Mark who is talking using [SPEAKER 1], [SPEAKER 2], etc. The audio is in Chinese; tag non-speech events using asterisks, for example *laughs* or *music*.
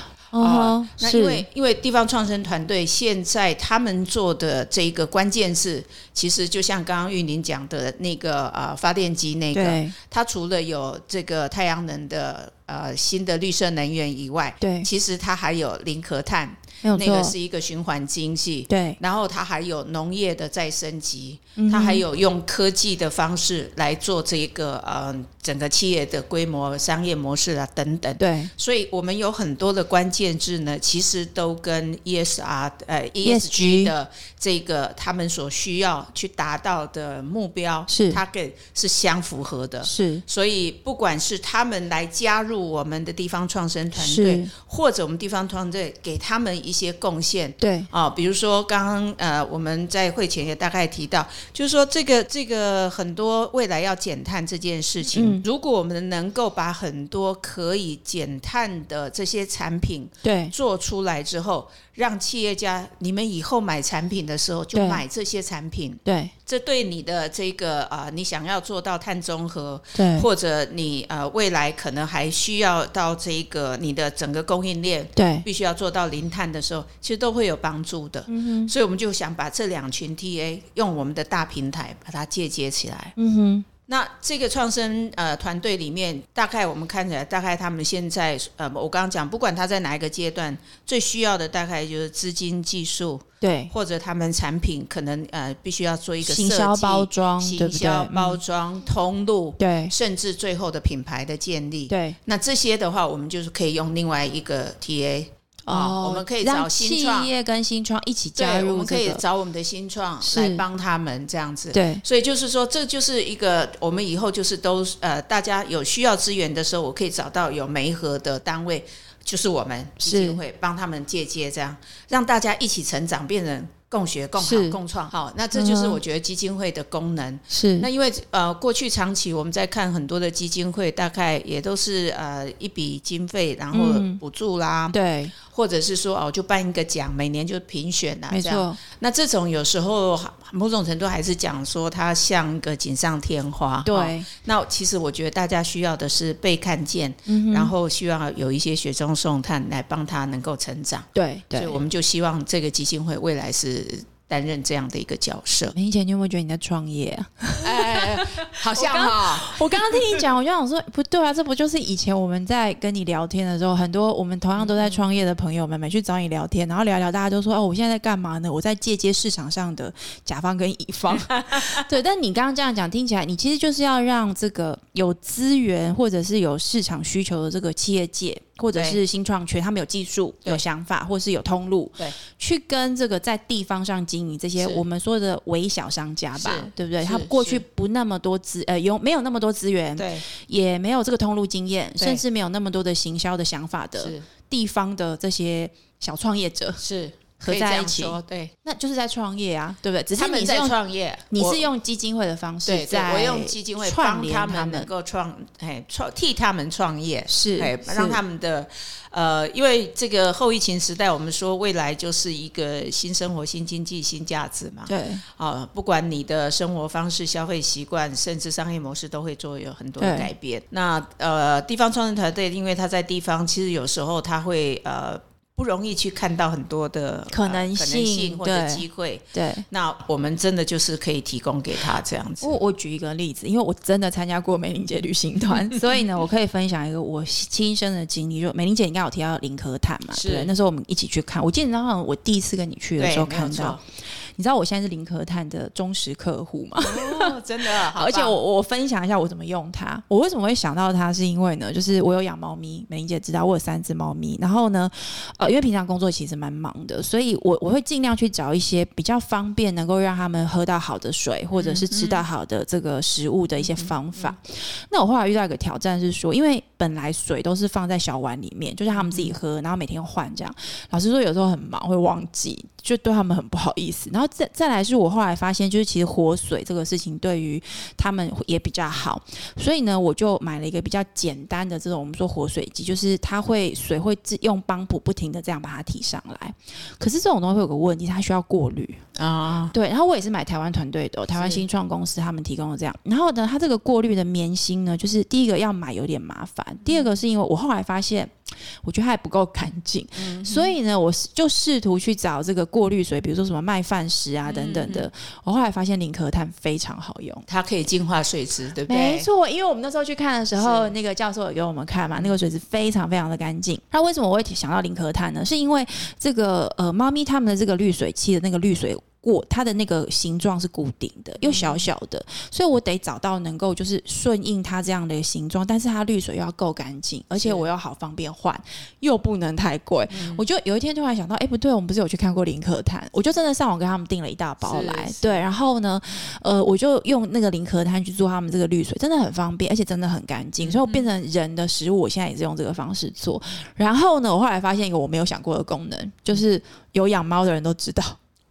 [SPEAKER 1] 哦，
[SPEAKER 2] 那因
[SPEAKER 1] 是
[SPEAKER 2] 为因为地方创生团队现在他们做的这一个关键字，其实就像刚刚玉宁讲的那个呃发电机那个，
[SPEAKER 1] 对
[SPEAKER 2] 它除了有这个太阳能的呃新的绿色能源以外，
[SPEAKER 1] 对，
[SPEAKER 2] 其实它还有零壳碳，
[SPEAKER 1] 没有
[SPEAKER 2] 那个
[SPEAKER 1] 错，
[SPEAKER 2] 是一个循环经济。
[SPEAKER 1] 对，
[SPEAKER 2] 然后它还有农业的再升级，
[SPEAKER 1] 嗯
[SPEAKER 2] 它
[SPEAKER 1] 哼
[SPEAKER 2] 还有用科技的方式来做这一个呃整个企业的规模、商业模式啊等等。
[SPEAKER 1] 对
[SPEAKER 2] 所以我们有很多的关键字呢，其实都跟 ESR 呃
[SPEAKER 1] ESG
[SPEAKER 2] ESG 的这个他们所需要去达到的目标
[SPEAKER 1] 是
[SPEAKER 2] 它跟是相符合的。
[SPEAKER 1] 是
[SPEAKER 2] 所以，不管是他们来加入我们的地方创生团队
[SPEAKER 1] 是，
[SPEAKER 2] 或者我们地方团队给他们一一些贡献。
[SPEAKER 1] 对，
[SPEAKER 2] 啊、比如说刚刚呃我们在会前也大概提到，就是说这个这个很多未来要减碳这件事情，
[SPEAKER 1] 嗯
[SPEAKER 2] 如果我们能够把很多可以减碳的这些产品
[SPEAKER 1] 对，
[SPEAKER 2] 做出来之后，让企业家你们以后买产品的时候就
[SPEAKER 1] 对
[SPEAKER 2] 买这些产品，
[SPEAKER 1] 对，
[SPEAKER 2] 这对你的这个啊、你想要做到碳中和，
[SPEAKER 1] 对，
[SPEAKER 2] 或者你呃未来可能还需要到这个你的整个供应链
[SPEAKER 1] 对，
[SPEAKER 2] 必须要做到零碳的时候，其实都会有帮助的。
[SPEAKER 1] 嗯哼，
[SPEAKER 2] 所以我们就想把这两群 TA 用我们的大平台把它借接起来。
[SPEAKER 1] 嗯哼，
[SPEAKER 2] 那这个创生呃团队里面，大概我们看起来，大概他们现在呃，我刚刚讲，不管他在哪一个阶段，最需要的大概就是资金、技术，
[SPEAKER 1] 对，
[SPEAKER 2] 或者他们产品可能呃必须要做一个
[SPEAKER 1] 行
[SPEAKER 2] 设
[SPEAKER 1] 销
[SPEAKER 2] 计
[SPEAKER 1] 包装，对
[SPEAKER 2] 行
[SPEAKER 1] 不对？
[SPEAKER 2] 销
[SPEAKER 1] 嗯
[SPEAKER 2] 包装、通路，
[SPEAKER 1] 对，
[SPEAKER 2] 甚至最后的品牌的建立。
[SPEAKER 1] 对，
[SPEAKER 2] 那这些的话，我们就是可以用另外一个 TA，哦我们可以
[SPEAKER 1] 让
[SPEAKER 2] 找新
[SPEAKER 1] 企
[SPEAKER 2] 创
[SPEAKER 1] 业跟新创一起加
[SPEAKER 2] 对，我
[SPEAKER 1] 入
[SPEAKER 2] 们可
[SPEAKER 1] 这
[SPEAKER 2] 以
[SPEAKER 1] 个，
[SPEAKER 2] 找我们的新创
[SPEAKER 1] 是
[SPEAKER 2] 来帮他们这样子。
[SPEAKER 1] 对，
[SPEAKER 2] 所以就是说，这就是一个我们以后就是都呃，大家有需要资源的时候，我可以找到有媒合的单位，就是我们基
[SPEAKER 1] 是
[SPEAKER 2] 金会帮他们借接，这样让大家一起成长，变成共学、共好
[SPEAKER 1] 是、
[SPEAKER 2] 共创。好，那这就是
[SPEAKER 1] 嗯哼
[SPEAKER 2] 我觉得基金会的功能。
[SPEAKER 1] 是
[SPEAKER 2] 那因为呃，过去长期我们在看很多的基金会，大概也都是呃一笔经费，然后
[SPEAKER 1] 嗯
[SPEAKER 2] 补助啦，
[SPEAKER 1] 对，
[SPEAKER 2] 或者是说哦，就办一个奖，每年就评选啊，
[SPEAKER 1] 没
[SPEAKER 2] 这样。
[SPEAKER 1] 错，
[SPEAKER 2] 那这种有时候某种程度还是讲说它像个锦上添花。哦
[SPEAKER 1] 对，
[SPEAKER 2] 那其实我觉得大家需要的是被看见，
[SPEAKER 1] 嗯哼
[SPEAKER 2] 然后需要有一些雪中送炭来帮他能够成长。
[SPEAKER 1] 对
[SPEAKER 2] 所以
[SPEAKER 1] 对。，
[SPEAKER 2] 我们就希望这个基金会未来是。担任这样的一个角色
[SPEAKER 1] 林姐，你有没有觉得你在创业啊？
[SPEAKER 2] 哎，好像
[SPEAKER 1] 我刚
[SPEAKER 2] 哈，
[SPEAKER 1] 我刚刚听你讲，我就想说，不对啊，这不就是以前我们在跟你聊天的时候，很多我们同样都在创业的朋友们，每去找你聊天，然后聊一聊，大家都说哦，我现在在干嘛呢？我在借接市场上的甲方跟乙方。 *laughs* 对，但你刚刚这样讲，听起来你其实就是要让这个有资源或者是有市场需求的这个企业界，或者
[SPEAKER 2] 对
[SPEAKER 1] 是新创圈，他们有技术、
[SPEAKER 2] 对
[SPEAKER 1] 有想法，或是有通路，
[SPEAKER 2] 对，
[SPEAKER 1] 去跟这个在地方上经营这些
[SPEAKER 2] 是
[SPEAKER 1] 我们说的微小商家吧
[SPEAKER 2] 是，
[SPEAKER 1] 对不对？
[SPEAKER 2] 是
[SPEAKER 1] 他过去
[SPEAKER 2] 是
[SPEAKER 1] 不那么多资，呃，有没有那么多资源，
[SPEAKER 2] 对，
[SPEAKER 1] 也没有这个通路经验，
[SPEAKER 2] 对
[SPEAKER 1] 甚至没有那么多的行销的想法的
[SPEAKER 2] 是
[SPEAKER 1] 地方的这些小创业者，
[SPEAKER 2] 是
[SPEAKER 1] 合
[SPEAKER 2] 可以这
[SPEAKER 1] 在
[SPEAKER 2] 样
[SPEAKER 1] 一起
[SPEAKER 2] 说对，
[SPEAKER 1] 那就是在创业啊，对不对？只
[SPEAKER 2] 他
[SPEAKER 1] 是
[SPEAKER 2] 们
[SPEAKER 1] 你是
[SPEAKER 2] 在
[SPEAKER 1] 用
[SPEAKER 2] 创业，
[SPEAKER 1] 你
[SPEAKER 2] 我
[SPEAKER 1] 是用基金会的方式
[SPEAKER 2] 对对，
[SPEAKER 1] 在
[SPEAKER 2] 我用基金会
[SPEAKER 1] 串
[SPEAKER 2] 帮
[SPEAKER 1] 联
[SPEAKER 2] 他
[SPEAKER 1] 们
[SPEAKER 2] 们能够创，哎，创替他们创业，
[SPEAKER 1] 是
[SPEAKER 2] 哎，
[SPEAKER 1] 是
[SPEAKER 2] 让他们的呃，因为这个后疫情时代，我们说未来就是一个新生活、新经济、新价值嘛。
[SPEAKER 1] 对
[SPEAKER 2] 啊，不管你的生活方式、消费习惯，甚至商业模式，都会做有很多
[SPEAKER 1] 对
[SPEAKER 2] 的改变。那呃，地方创生团队，因为他在地方，其实有时候他会呃。不容易去看到很多的
[SPEAKER 1] 可
[SPEAKER 2] 呃
[SPEAKER 1] 能
[SPEAKER 2] 可
[SPEAKER 1] 性
[SPEAKER 2] 能性或者
[SPEAKER 1] 对
[SPEAKER 2] 机会，
[SPEAKER 1] 对。
[SPEAKER 2] 那我们真的就是可以提供给他这样子。
[SPEAKER 1] 我我举一个例子，因为我真的参加过美玲姐旅行
[SPEAKER 2] *laughs*
[SPEAKER 1] 团，所以呢，我可以分享一个我亲身的经历。就美玲姐，你刚好提到林科探嘛，
[SPEAKER 2] 是
[SPEAKER 1] 对不对，那时候我们一起去看，我记得好像我第一次跟你去的
[SPEAKER 2] 对，
[SPEAKER 1] 时候
[SPEAKER 2] 没有
[SPEAKER 1] 看到
[SPEAKER 2] 错，
[SPEAKER 1] 你知道我现在是林科探的忠实客户吗？
[SPEAKER 2] 哦，真的， *laughs* 好
[SPEAKER 1] 而且
[SPEAKER 2] 棒
[SPEAKER 1] 我我分享一下我怎么用它。我为什么会想到它，是因为呢，就是我有养猫咪，美玲姐知道我有三只猫咪。然后呢，呃，因为平常工作其实蛮忙的，所以我我会尽量去找一些比较方便，能够让他们喝到好的水，或者是吃到好的这个食物的一些方法。那我后来遇到一个挑战是说，因为本来水都是放在小碗里面，就让他们自己喝，然后每天换这样。老实说，有时候很忙会忘记，就对他们很不好意思。然后再再来是我后来发现，就是其实活水这个事情对于他们也比较好，所以呢，我就买了一个比较简单的这种我们说活水机，就是它会水会自用帮浦不停的这样把它提上来。可是这种东西会有个问题，它需要过滤。
[SPEAKER 2] 啊，
[SPEAKER 1] 对，然后我也是买台湾团队的哦、台湾
[SPEAKER 2] 是
[SPEAKER 1] 新创公司他们提供的这样。然后呢，它这个过滤的棉芯呢，就是第一个要买有点麻烦，第二个是因为我后来发现， *sniffs* 我觉得它还不够干净，所以呢，我是就试图去找这个过滤水，比如说什么麦饭石啊等等的。我后来发现零壳炭非常好用。
[SPEAKER 2] 它可以净化水质，对不对？
[SPEAKER 1] 没，错，因为我们那时候去看的时候，
[SPEAKER 2] 是
[SPEAKER 1] 那个教授有给我们看嘛，那个水质非常非常的干净。那为什么我会想到林可碳呢？是因为这个呃，猫咪它们的这个滤水器的那个滤水。过它的那个形状是固定的，又
[SPEAKER 2] 嗯
[SPEAKER 1] 小小的，所以我得找到能够就是顺应它这样的形状，但是它滤水又要够干净，而且我又好方便换，又不能太贵。
[SPEAKER 2] 嗯
[SPEAKER 1] 我就有一天突然想到，哎、不对，我们不是有去看过林可滩？我就真的上网跟他们订了一大包
[SPEAKER 2] 是
[SPEAKER 1] 来，
[SPEAKER 2] 是
[SPEAKER 1] 对，然后呢，呃，我就用那个林可滩去做他们这个滤水，真的很方便，而且真的很干净，
[SPEAKER 2] 嗯
[SPEAKER 1] 所以我变成人的食物，我现在也是用这个方式做。然后呢，我后来发现一个我没有想过的功
[SPEAKER 2] 嗯
[SPEAKER 1] 能，就是有养猫的人都知道。 *laughs*